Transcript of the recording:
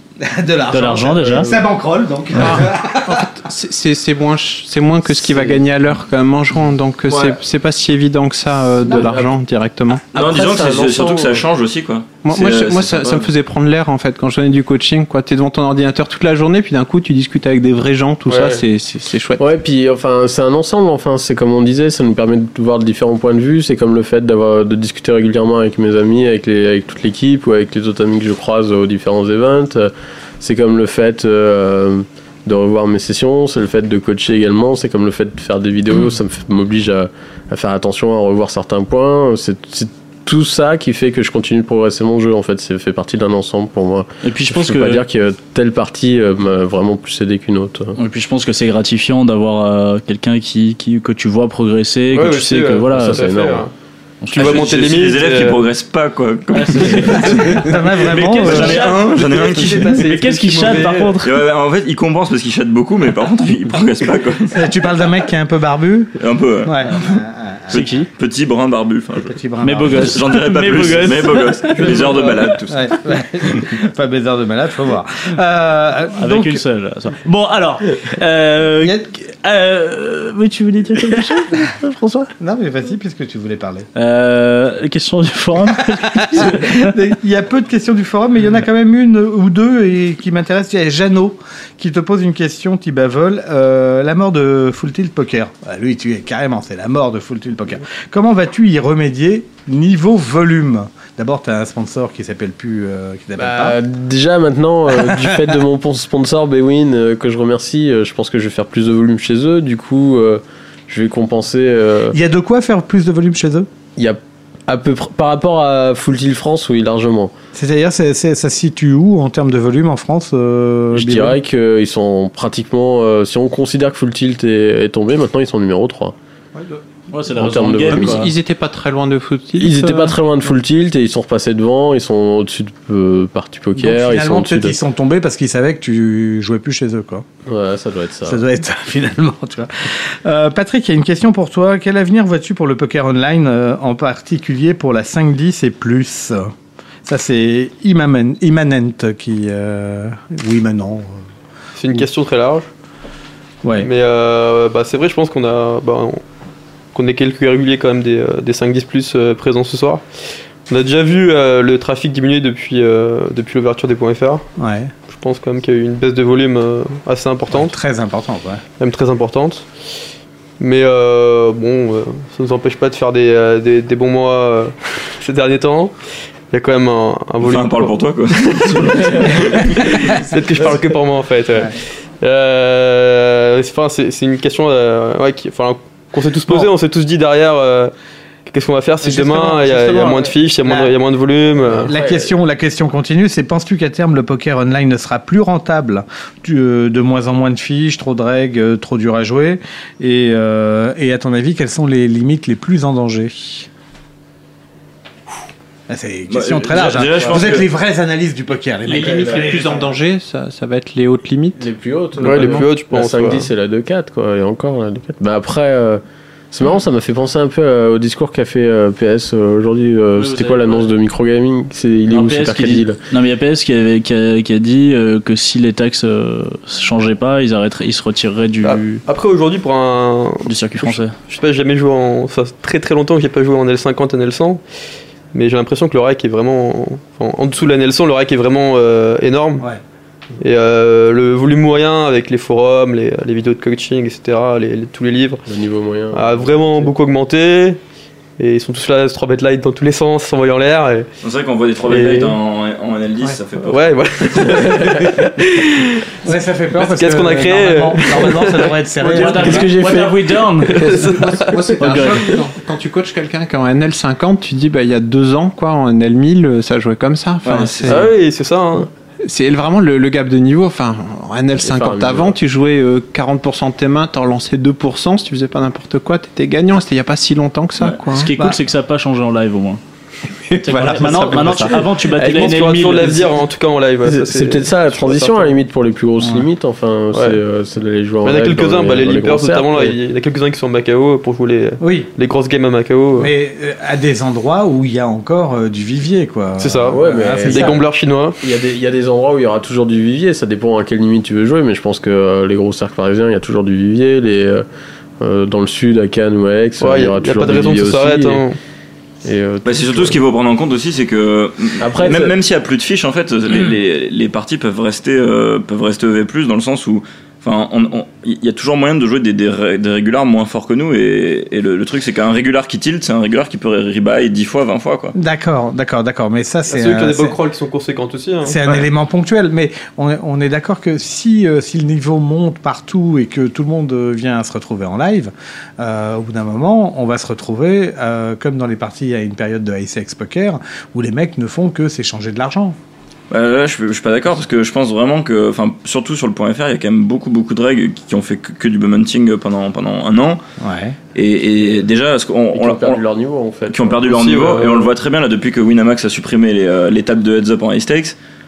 De l'argent. De l'argent, déjà. Ça banquerolle, donc. C'est- C'est c'est moins, ch- c'est moins que ce qu'il va gagner à l'heure qu'un mangeron. Donc, euh, c'est- c'est pas si évident que ça euh, de l'argent directement. Non, Après, disons que c'est un c'est- c'est surtout ensemble. que ça change aussi, quoi. Moi, C'est, moi, je- euh, moi, c'est ça, ça sympa. me faisait prendre l'air en fait quand je donnais du coaching. Quoi, t'es devant ton ordinateur toute la journée, puis d'un coup tu discutes avec des vrais gens, tout ça, Ouais. c'est c'est c'est chouette. Ouais, puis enfin, c'est un ensemble, enfin, c'est comme on disait, ça nous permet de voir différents points de vue, c'est comme le fait d'avoir de discuter régulièrement avec mes amis, avec, les, avec toute l'équipe ou avec les autres amis que je croise aux différents events, Euh, c'est comme le fait euh, de revoir mes sessions, c'est le fait de coacher également, c'est comme le fait de faire des Mm. vidéos, ça me fait- m'oblige à, à faire attention, à revoir certains points, c'est c'est tout ça qui fait que je continue de progresser mon jeu en fait, c'est fait partie d'un ensemble pour moi. Et puis je pense peux que. pas dire que telle partie euh, m'a vraiment plus aidé qu'une autre. Et puis je pense que c'est gratifiant d'avoir euh, quelqu'un qui, qui, que tu vois progresser, Ouais, que tu aussi, sais que euh, ouais, voilà. tout à c'est fait, énorme. ouais. on se- Tu Ah, vois j'ai- monter j'ai les aussi limites, des élèves qui euh, progressent pas, quoi. T'en Comme- as vraiment. qu'est-ce euh, J'en ai un, j'en ai un qui. Mais qu'est-ce qui chatte par contre Et ouais, en fait, il compense parce qu'il chatte beaucoup, mais par contre, il progresse pas, quoi. tu parles d'un mec qui est un peu barbu Un peu. ouais. Ouais. C'est qui Petit brun barbu. Enfin, je- Petit brin Mes beaux barbu. gosses. J'en dirais pas Mes beaux plus, gosses. mais beau gosse. Des heures de balade, tout ça. Ouais, ouais. pas baiser de malade, faut voir. Euh, Avec donc, une seule. ça. Bon, alors. Euh, Il y a- euh, oui, tu voulais dire quelque chose, François Non, mais vas-y, puisque tu voulais parler. euh, Question du forum. Il y a peu de questions du forum, mais il y en a quand même une ou deux et qui m'intéresse. Il y a Jeannot qui te pose une question, Tibavol. Euh, la mort de Full Tilt Poker. Ah, lui, tu es carrément, c'est la mort de Full Tilt Poker. Comment vas-tu y remédier niveau volume D'abord, tu as un sponsor qui s'appelle plus, euh, qui t'appelle Bah, déjà maintenant, euh, du fait de mon pon- sponsor Bewin euh, que je remercie, euh, je pense que je vais faire plus de volume chez eux. Du coup, euh, je vais compenser. euh, pas. Il y a de quoi faire plus de volume chez eux Il y a À peu pr- par rapport à Full Tilt France, oui, largement. C'est-à-dire, c'est- c'est- ça se situe où en termes de volume en France euh, Je dirais Bilal qu'ils sont pratiquement. euh, si on considère que Full Tilt est, est tombé, maintenant ils sont numéro 3. Ouais, c'est En la raison termes de de game. volume. quoi. Ils étaient pas très loin de Full Tilt. Ils étaient euh, pas très loin de Full Tilt et ils sont repassés devant, ils sont au-dessus de euh, Party Donc, Poker, ils sont finalement, au-dessus peut-être de. ils sont tombés parce qu'ils savaient que tu jouais plus chez eux, quoi. Ouais, ça doit être ça. Ça doit être ça, finalement, tu vois. Euh, Patrick, il y a une question pour toi. Quel avenir vois-tu pour le poker online, euh, en particulier pour la 5-10 et plus Ça, c'est Immanen- Immanent qui. euh, ou Immanent. C'est une question très large. Ouais. Mais euh, bah, c'est vrai, je pense qu'on a bah, on- qu'on est quelques réguliers quand même des, euh, des 5-10 plus euh, présents ce soir. On a déjà vu euh, le trafic diminuer depuis, euh, depuis l'ouverture des points .fr. Ouais. Je pense quand même qu'il y a eu une baisse de volume euh, assez importante. Très importante, ouais. Même très importante. Mais euh, bon, euh, ça ne nous empêche pas de faire des, euh, des, des bons mois euh, ces derniers temps. Il y a quand même un, un volume. Enfin, parle pour toi, quoi. Peut-être que je parle que pour moi en fait. ouais. Euh, c'est- enfin, c'est c'est une question euh, ouais, qui- enfin, qu'on s'est tous posé, on s'est tous dit derrière euh, qu'est-ce qu'on va faire si Justement, demain il y, a- il y a justement, moins de fiches, il y a moins de- la- il y a moins de volume. euh. La question, la question continue, c'est penses-tu qu'à terme le poker online ne sera plus rentable Tu, euh, De moins en moins de fiches, trop de règles, euh, trop dur à jouer. Et, euh, et à ton avis, quelles sont les limites les plus en danger Ah, C'est une question Bah, très large. déjà- hein. déjà, je pense Vous êtes que- les vrais analystes du poker. Les, Les mecs. limites les plus en danger, ça, ça va être les hautes limites. Les plus hautes. Ouais, les plus hautes, je pense, La 5-10 ouais. et la 2-4, quoi. Et encore la 2-4. Bah après, euh, c'est marrant, ça m'a fait penser un peu euh, au discours qu'a fait euh, PS euh, aujourd'hui. euh, Oui, C'était vous quoi avez- l'annonce de microgaming C'est- Il est Non, où PS Super qui dit- Cadil non, mais il y a PS qui, avait- qui a, qui a dit euh, que si les taxes euh, changeaient pas, ils, arrêteraient, ils se retireraient du, Ah. Après aujourd'hui pour un du circuit français. Je sais pas, j'ai jamais joué en. Ça fait très très longtemps que j'ai pas joué en L50 et L100. Mais j'ai l'impression que le rack est vraiment. enfin, en dessous de la L100, le rack est vraiment euh, énorme. Et euh, le volume moyen avec les forums, les, les vidéos de coaching, etc., les- les- tous les livres, Le niveau moyen. a vraiment beaucoup augmenté. Et ils sont tous là, se 3 bet light dans tous les sens, s'envoyer en l'air. Et... C'est vrai qu'on voit des 3 belles Et- lights en, en NL10, ça fait peur. Ouais, voilà. Ouais, ça fait peur. parce Qu'est-ce que, qu'on a euh, créé, normalement, euh normalement, ça devrait être serré. Qu'est-ce que j'ai fait Moi, c'est un Ok. choc. Quand, quand tu coaches quelqu'un qui est en NL50, tu dis, bah, il y a deux ans, quoi, en NL1000, euh, ça jouait comme ça. Enfin, Ouais, c'est, Ah oui, c'est ça. hein. c'est vraiment le, le gap de niveau. Enfin, en NL50 faramineux, avant, ouais. tu jouais euh, 40% de tes mains, t'en lançais 2%. Si tu faisais pas n'importe quoi, t'étais gagnant. C'était il y a pas si longtemps que ça, quoi. Ce qui est Bah, cool, c'est que ça n'a pas changé en live au moins. C'est Voilà, quand- ça Eh, maintenant, s'appelle maintenant, ça. tu- avant, tu battais Je la pense qu'il y aura toujours de NL1000. l'avenir, en tout cas en live. ouais, ça, C'est- C'est peut-être ça la je suis pas transition à certain. la limite pour les plus grosses limites. Enfin, c'est euh, c'est d'aller jouer en Il y en a live dans quelques-uns, bah, les dans Leapers concerts, notamment, là, mais- il y en a quelques-uns qui sont à Macao pour jouer les, Oui, les grosses games à Macao. mais euh, à des endroits où il y a encore euh, du vivier, quoi. C'est ça, ouais, mais- Ah, c'est des ça. gamblers chinois. Il y, a des, il y a des endroits où il y aura toujours du vivier, ça dépend à quelle limite tu veux jouer, mais je pense que euh, les gros cercles parisiens, il y a toujours du vivier, les, euh, euh, dans le sud, à Cannes ou à Aix, Ouais, il y y a, aura y a toujours pas de du raison que vivier ça aussi, s'arrête. et- hein. et, euh, Bah, c'est surtout ce qu'il faut prendre en compte aussi, c'est que Après, même, ça- même s'il y a plus de fiches, en fait, les, les, les parties peuvent rester euh, peuvent rester EV+ dans le sens où, enfin, on- on- il y a toujours moyen de jouer des, des, ré- des régulars moins forts que nous et, et le, le truc c'est qu'un régular qui tilt, c'est un régular qui peut rebuy 10 fois, 20 fois quoi. D'accord, d'accord, d'accord. Mais ça, C'est c'est. ceux Ah, qui ont un- des c'est- bug crawls qui sont conséquentes aussi. hein. C'est un Ouais. élément ponctuel, mais on est, on est d'accord que si, euh, si le niveau monte partout et que tout le monde euh, vient se retrouver en live, euh, au bout d'un moment, on va se retrouver euh, comme dans les parties à une période de ICX Poker où les mecs ne font que s'échanger de l'argent. Bah, là, je, je suis pas d'accord parce que je pense vraiment que, enfin, surtout sur le point fr, il y a quand même beaucoup beaucoup de règles qui, qui ont fait que, que du bum hunting pendant pendant un an Ouais. et, et déjà parce qu'on et on- qui ont on- perdu leur niveau en fait. qui ont perdu leur Aussi, niveau ouais. et on le voit très bien là depuis que Winamax a supprimé les, euh, les tables de heads up en high stakes